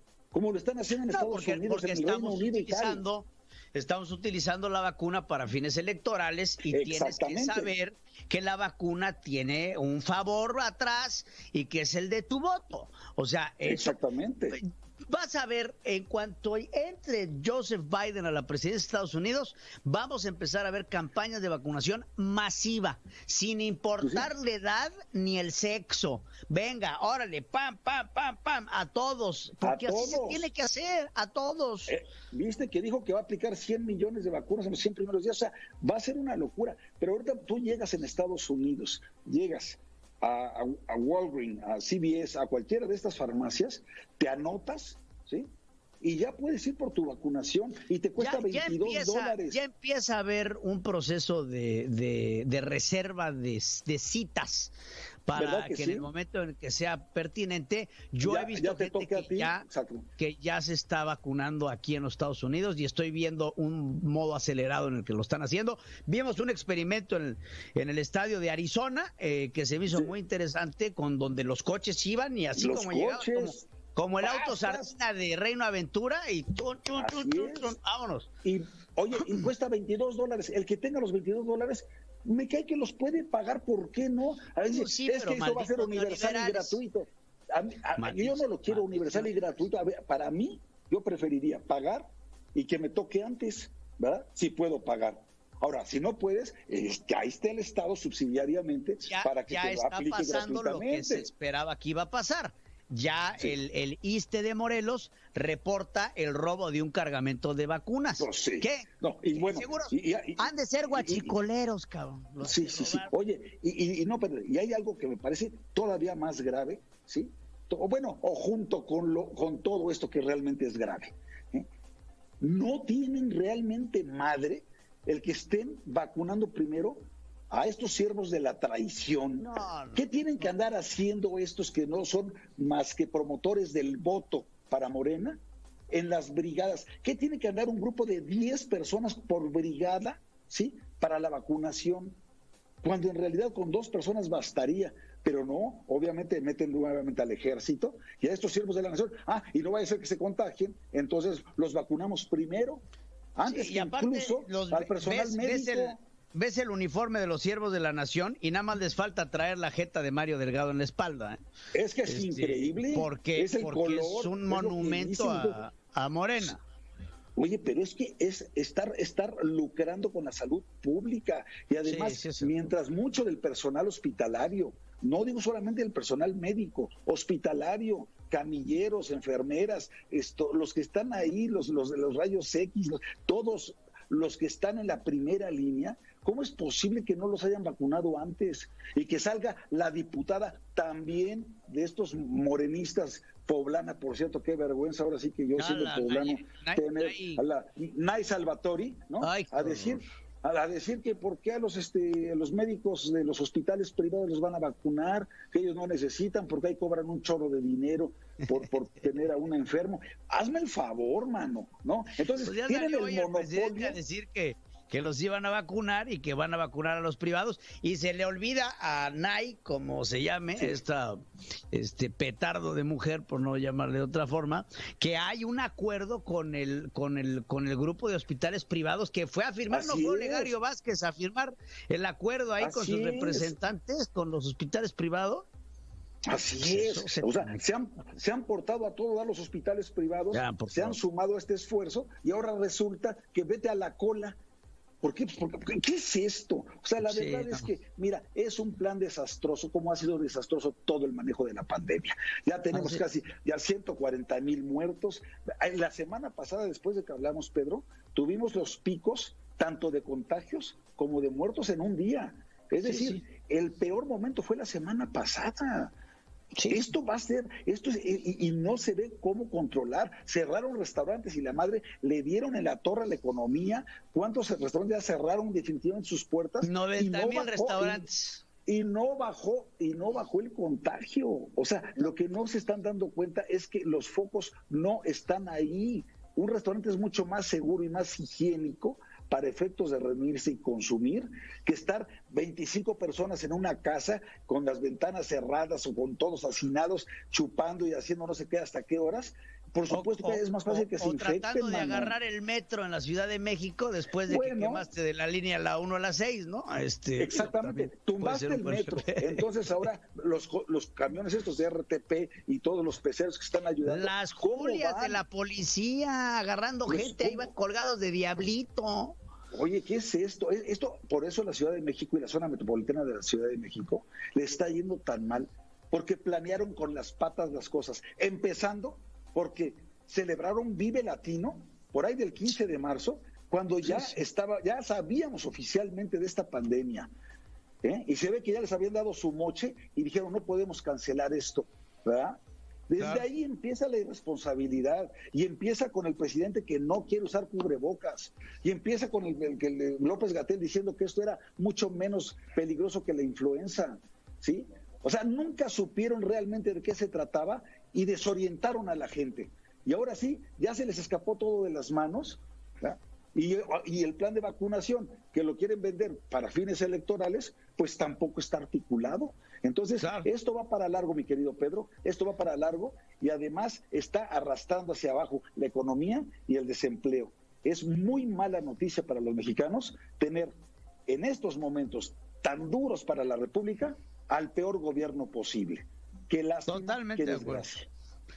Como lo están haciendo en Estados Unidos, en el Reino Unido y estamos utilizando la vacuna para fines electorales y tienes que saber que la vacuna tiene un favor atrás y que es el de tu voto. O sea, Exactamente vas a ver, en cuanto entre Joseph Biden a la presidencia de Estados Unidos, vamos a empezar a ver campañas de vacunación masiva, sin importar la edad ni el sexo. Venga, órale, pam, pam, pam, pam, a todos, porque así se tiene que hacer, a todos. Eh, Viste que dijo que va a aplicar 100 millones de vacunas en los 100 primeros días, o sea, va a ser una locura. Pero ahorita tú llegas en Estados Unidos, llegas a, a, Walgreens, a CVS, a cualquiera de estas farmacias, te anotas, ¿sí? y ya puedes ir por tu vacunación y te cuesta 22 dólares. Ya empieza a haber un proceso de, de, reserva de, citas para que, en el momento en que sea pertinente, yo he visto gente que, ya, que ya se está vacunando aquí en los Estados Unidos y estoy viendo un modo acelerado en el que lo están haciendo. Vimos un experimento en el, en el estadio de Arizona eh, que se me hizo muy interesante, con donde los coches iban y así como llegaban, como el auto sardina de Reino Aventura y vámonos. Y oye, y cuesta 22 dólares. El que tenga los 22 dólares, me cae que los puede pagar, ¿por qué no? A veces, es que esto va a ser universal y gratuito. yo no lo quiero universal y gratuito. para mí, yo preferiría pagar y que me toque antes, ¿verdad? Si puedo pagar. Ahora, si no puedes, que ahí esté el Estado subsidiariamente para que ya te lo está pasando lo que se esperaba que iba a pasar ya el, el ISTE de Morelos reporta el robo de un cargamento de vacunas. ¿Qué? No, y bueno, Seguro han de ser guachicoleros, cabrón. Sí, sí, sí. Oye, y, no, pero, y hay algo que me parece todavía más grave, ¿sí? O bueno, o junto con, lo, con todo esto que realmente es grave. ¿eh? No tienen realmente madre el que estén vacunando primero a estos siervos de la traición. ¿Qué tienen que andar haciendo estos que no son más que promotores del voto para Morena en las brigadas? ¿Qué tiene que andar un grupo de 10 personas por brigada, ¿sí? Para la vacunación, cuando en realidad con dos personas bastaría. Pero no, obviamente meten nuevamente al ejército y a estos siervos de la nación. Ah, y no vaya a ser que se contagien, entonces los vacunamos primero, antes y incluso al personal médico ves el uniforme de los siervos de la nación y nada más les falta traer la jeta de Mario Delgado en la espalda. ¿eh? Es que es este, increíble. Porque es, porque es un monumento a, Morena. Oye, pero es que es estar, estar lucrando con la salud pública y además, mientras mucho del personal hospitalario, no digo solamente del personal médico, hospitalario, camilleros, enfermeras, esto, los que están ahí, los, los de los rayos X, todos los que están en la primera línea, ¿cómo es posible que no los hayan vacunado antes? Y que salga la diputada también de estos morenistas poblana, por cierto, qué vergüenza, ahora sí que yo siendo poblano, tener a la Nay Salvatori, ¿no? a decir a decir que por qué a los este los médicos de los hospitales privados los van a vacunar, que ellos no necesitan porque ahí cobran un chorro de dinero por, por tener a un enfermo. Hazme el favor, mano, ¿no? Entonces, pues tienen el monopolio. decir que que los iban a vacunar y que van a vacunar a los privados. Y se le olvida a Nay, como se llame, esta, este petardo de mujer, por no llamarle de otra forma, que hay un acuerdo con el, con el, con el grupo de hospitales privados que fue a firmar, no fue Olegario Vázquez a firmar el acuerdo ahí con sus representantes, con los hospitales privados. Así es. O sea, se han, se han portado a todos los hospitales privados, se han sumado a este esfuerzo y ahora resulta que vete a la cola ¿Por qué? Porque, ¿Qué es esto? O sea, la verdad es que, mira, es un plan desastroso, como ha sido desastroso todo el manejo de la pandemia. Ya tenemos casi ya 140 mil muertos. La semana pasada, después de que hablamos, Pedro, tuvimos los picos tanto de contagios como de muertos en un día. Es decir, el peor momento fue la semana pasada. Esto va a ser, esto y, no se ve cómo controlar. Cerraron restaurantes y la madre le dieron en la torre a la economía. ¿Cuántos restaurantes ya cerraron definitivamente sus puertas? 90 mil restaurantes. Y, no bajó, y no bajó el contagio. O sea, lo que no se están dando cuenta es que los focos no están ahí. Un restaurante es mucho más seguro y más higiénico para efectos de reunirse y consumir que estar 25 personas en una casa con las ventanas cerradas o con todos hacinados, chupando y haciendo no sé qué hasta qué horas. Por supuesto que es más fácil que se infecten. tratando de agarrar el metro en la Ciudad de México después de que quemaste de la línea la 1 a la 6, ¿no? Este, exactamente, tumbaste el metro. Entonces ahora los, los camiones estos de RTP y todos los peceros que están ayudando. Las Julias de la policía agarrando gente, ahí van colgados de diablito. Oye, ¿qué es esto? Esto, por eso la Ciudad de México y la zona metropolitana de la Ciudad de México le está yendo tan mal, porque planearon con las patas las cosas, empezando porque celebraron Vive Latino por ahí del 15 de marzo, cuando ya estaba, ya sabíamos oficialmente de esta pandemia. ¿eh? Y se ve que ya les habían dado su moche y dijeron, no podemos cancelar esto, ¿verdad? Desde ahí empieza la irresponsabilidad y empieza con el presidente que no quiere usar cubrebocas y empieza con el, López Gatel diciendo que esto era mucho menos peligroso que la influenza, ¿sí? O sea, nunca supieron realmente de qué se trataba y desorientaron a la gente. Y ahora sí, ya se les escapó todo de las manos. Y, y, el plan de vacunación, que lo quieren vender para fines electorales, pues tampoco está articulado. Entonces, esto va para largo, mi querido Pedro, esto va para largo y además está arrastrando hacia abajo la economía y el desempleo. Es muy mala noticia para los mexicanos tener en estos momentos tan duros para la República al peor gobierno posible. Que Totalmente de acuerdo.